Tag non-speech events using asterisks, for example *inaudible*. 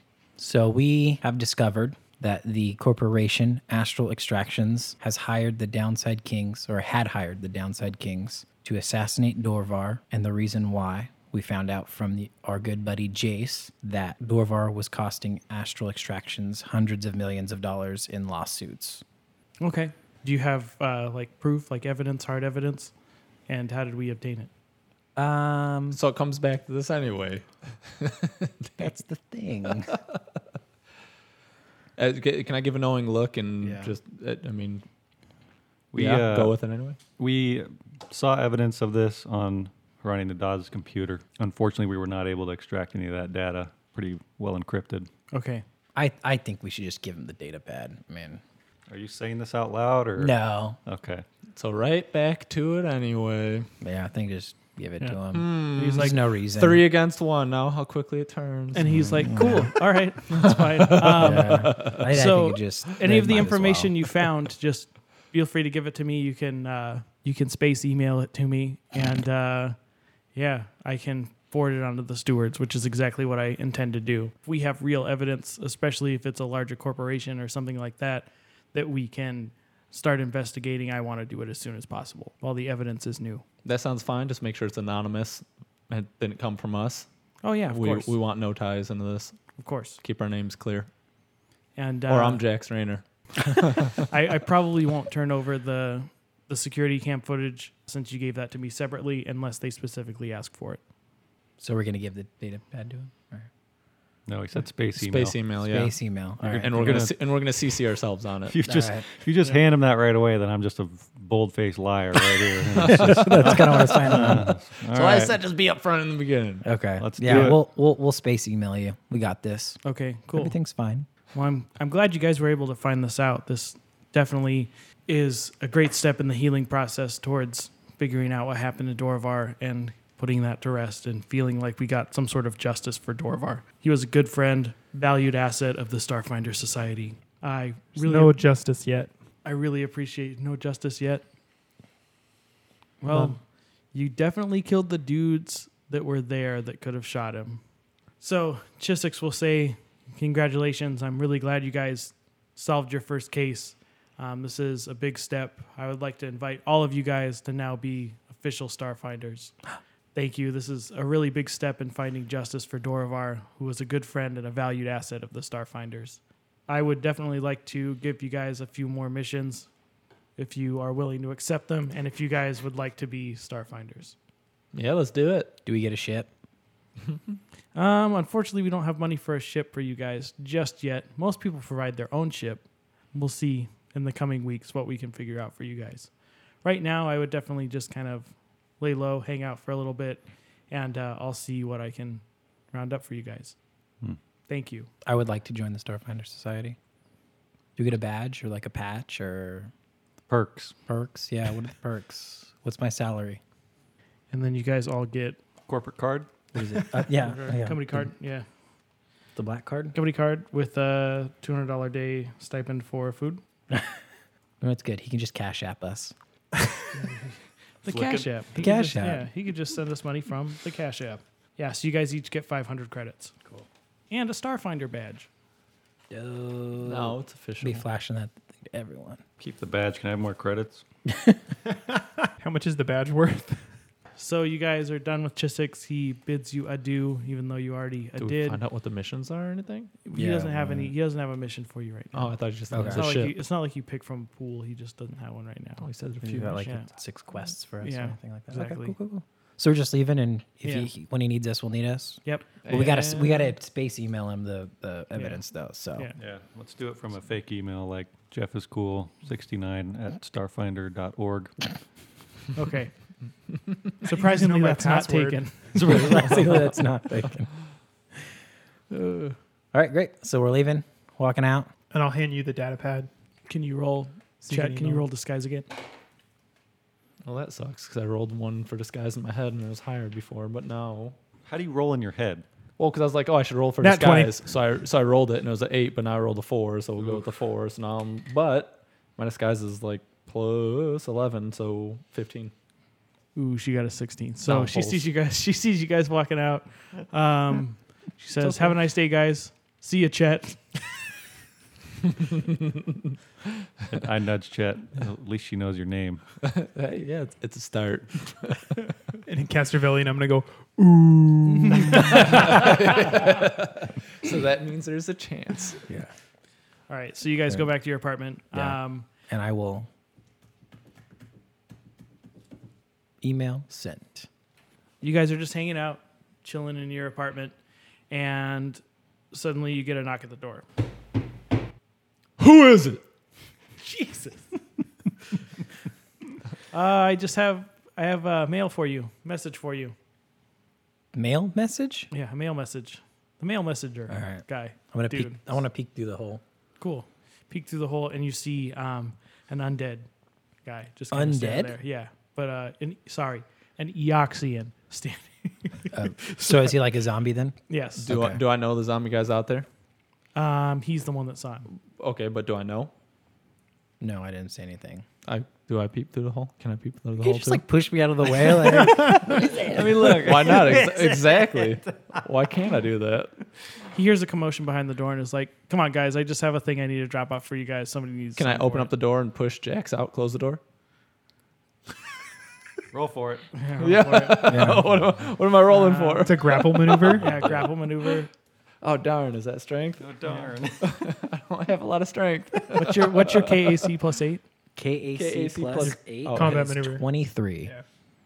So we have discovered that the corporation Astral Extractions has hired the Downside Kings, or had hired the Downside Kings, to assassinate Dorvar. And the reason why we found out from the, our good buddy Jace that Dorvar was costing Astral Extractions hundreds of millions of dollars in lawsuits. Okay. Do you have uh, like proof, like evidence, hard evidence, and how did we obtain it? Um, So it comes back to this anyway. that's the thing. Uh, ca- can I give a knowing look and Yeah. just? uh, I mean, We yeah, uh, go with it anyway. we saw evidence of this on Ronnie Nadaz's computer. Unfortunately, we were not able to extract any of that data. Pretty well encrypted. Okay. *laughs* I, I think we should just give him the data pad. I mean, Are you saying this out loud or no. Okay. So right back to it anyway. Yeah, I think just give it to Yeah. Mm. him. Hmm. He's There's like, no reason. Three against one. Now how quickly it turns. and he's like, "Cool. All right, that's fine." *laughs* Um, Yeah. I, I So, think it just any they of the might as information you found, just feel free to give it to me. You can uh, you can space email it to me, and uh, yeah, I can forward it onto the stewards, which is exactly what I intend to do. If we have real evidence, especially if it's a larger corporation or something like that, that we can start investigating. I want to do it as soon as possible while the evidence is new. that sounds fine. Just make sure it's anonymous. It didn't come from us. Oh yeah, of we course, we want no ties into this. of course. Keep our names clear. And uh, or I'm Jax Rayner. I, I probably won't turn over the the security cam footage since you gave that to me separately, unless they specifically ask for it. So we're gonna give the data pad to him. Or No, he said space email. Space email, Oh, yeah. Space email. All right. And we're gonna, Gonna- C- and we're gonna CC ourselves on it. *laughs* If you just right. if you just hand him that right away, then I'm just a bold faced liar right *laughs* here. That's kind of what I was signing on. so I said just be upfront in the beginning. Okay. Let's yeah, do it. we'll we'll we'll space email you. We got this. Okay, cool. Everything's fine. Well, I'm I'm glad you guys were able to find this out. This definitely is a great step in the healing process towards figuring out what happened to Dorvar and putting that to rest and feeling like we got some sort of justice for Dorvar. He was a good friend, valued asset of the Starfinder Society. I There's really no justice yet. I really appreciate no justice yet. Well, None. you definitely killed the dudes that were there that could have shot him. So Chisix will say, "Congratulations! I'm really glad you guys solved your first case. Um, this is a big step. I would like to invite all of you guys to now be official Starfinders. Thank you. This is a really big step in finding justice for Dorovar, who was a good friend and a valued asset of the Starfinders. I would definitely like to give you guys a few more missions if you are willing to accept them and if you guys would like to be starfinders. Yeah, let's do it. Do we get a ship? Um, unfortunately, we don't have money for a ship for you guys just yet. Most people provide their own ship. We'll see in the coming weeks what we can figure out for you guys. Right now, I would definitely just kind of lay low, hang out for a little bit, and uh, I'll see what I can round up for you guys. Hmm. Thank you. I would like to join the Starfinder Society. Do we get a badge or like a patch or perks. perks? Yeah, what are the perks? What's my salary? And then you guys all get Corporate card. What is it? Uh, yeah, yeah. company card. Yeah. The black card. company card with a two hundred dollar day stipend for food. No, it's good. He can just cash app us. The Flick Cash App. The He could Cash just- App. Yeah, he could just send us money from the Cash App. Yeah, so you guys each get five hundred credits. Cool. And a Starfinder badge. No, it's official. Be flashing that thing to everyone. Keep the badge. Can I have more credits? How much is the badge worth? *laughs* So you guys are done with Chisix. He bids you adieu, even though you already Do we did. find out what the missions are or anything? He Yeah, doesn't have well- any. He doesn't have a mission for you right Oh, now. I thought you just Okay. okay. it's, the not like ship. you, it's not like you pick from a pool. He just doesn't have one right now. *laughs* oh, he said there's a He's few. got like yeah. six quests for us Yeah, or anything like that. Okay, exactly. cool, cool, cool. So we're just leaving, and if Yeah. he, he- when he needs us, we'll need us. Yep. But we gotta we gotta space email him the, the evidence though. So *laughs* Yeah. Yeah, let's do it from a fake email like Jeff is cool 69 at starfinder.org. Okay. Surprisingly, my that's not password. taken. Basically, that's not *sighs* thinking. All right, great. So we're leaving, walking out. And I'll hand you the data pad. Can you roll? so Chad, can you email. roll disguise again? Well, that sucks because I rolled one for disguise in my head and it was higher before, but no. How do you roll in your head? Well, because I was like, oh, I should roll for Nat 20. disguise. So I so I rolled it and it was an eight, but now I rolled a four, so we'll go with the four. So now, I'm, but my disguise is like plus eleven, so fifteen. Ooh, she got a 16. So No, she balls. sees you guys. *laughs* She sees you guys walking out. Um, she says, okay. "Have a nice day, guys. See you, Chet." *laughs* I nudge Chet. At least she knows your name. *laughs* Hey, yeah, it's, it's a start. And in Castervillian, I'm going to go, so that means there's a chance. Yeah. All right. So you guys go back to your apartment. Yeah. Um, And I will email sent. you guys are just hanging out, chilling in your apartment, and suddenly you get a knock at the door. Who is it? *laughs* Jesus. *laughs* uh, I just have I have a mail for you. Message for you. Mail message. Yeah, a mail message. The mail messenger All right. guy. I'm gonna peek. Dude. I want to peek through the *laughs* hole. Cool. Peek through the hole and you see um, an undead guy just kinda standing Undead? There. Yeah, but uh, an, sorry, an Eoxian standing. So is he like a zombie then? *laughs* Yes, Do I, Okay. do I know the zombie guys out there? um, he's the one that saw him. Okay, but do I know? No, I didn't say anything. I do I peep through the hole? Can I peep through the He hole just too? like pushed me out of the way. *laughs* Like, I mean, look, why not? *laughs* Ex- exactly. Why can't I do that? He hears a commotion behind the door and is like, "Come on, guys! I just have a thing I need to drop off for you guys. Somebody needs." Can I something open for up the door and push Jax out? Close the door. Roll for it. yeah. Um, what, am, *laughs* what am I rolling for? It's a grapple maneuver. yeah, grapple maneuver. Oh darn! Is that strength? *laughs* *laughs* Oh, darn. I have a lot of strength. What's your what's your KAC plus eight? KAC, KAC plus, plus- eight. oh, Combat is maneuver. Twenty-three. Yeah.